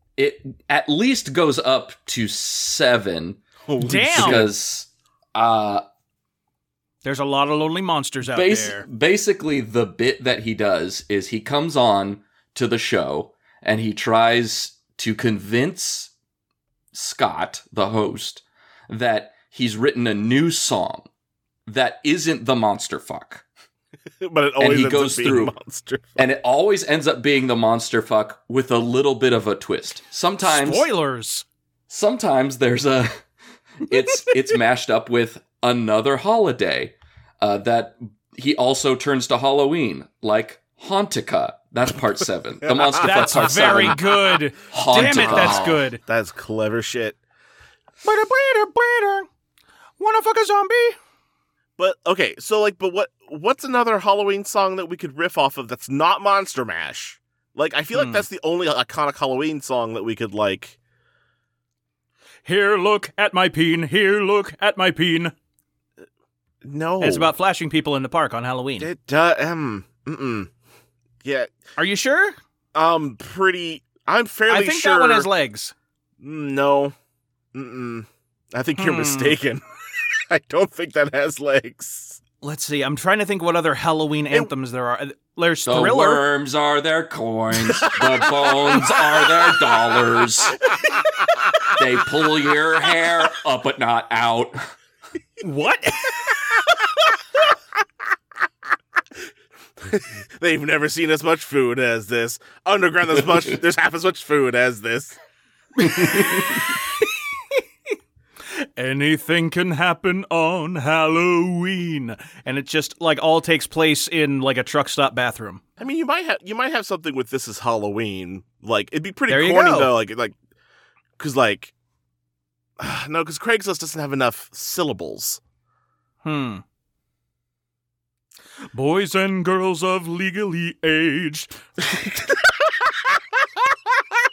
it at least goes up to seven Holy Damn. shit. because uh There's a lot of lonely monsters out Bas- there. basically the bit that he does is he comes on to the show and he tries to convince Scott, the host, that he's written a new song that isn't the monster fuck. But it always he ends up goes being through. monster. And it always ends up being the monster fuck with a little bit of a twist. Sometimes Spoilers. sometimes there's a it's it's mashed up with another holiday uh, that he also turns to Halloween, like Hauntica. That's part seven. The monster fuck That's part very seven. good. Damn it, Hauntica. that's good. That's clever shit. Bada bada bada. Wanna fuck a zombie? But okay, so like, but what? What's another Halloween song that we could riff off of that's not Monster Mash? Like, I feel Hmm. like that's the only iconic Halloween song that we could like. Here, look at my peen. Here, look at my peen. No, It's about flashing people in the park on Halloween. it. Uh, um, mm-mm. Yeah, Are you sure? I'm pretty. I'm fairly I think sure. that one has legs. Mm, no, Mm-mm. I think Hmm. you're mistaken. I don't think that has legs. Let's see. I'm trying to think what other Halloween anthems there are. There's The Thriller. worms are their coins. the bones are their dollars. they pull your hair up but not out. What? They've never seen as much food as this. Underground as much there's half as much food as this. Anything can happen on Halloween. And it just like all takes place in like a truck stop bathroom. I mean you might have you might have something with this is Halloween. Like it'd be pretty There you corny go. though, like like cause like no, because Craigslist doesn't have enough syllables. Hmm. Boys and girls of legally aged.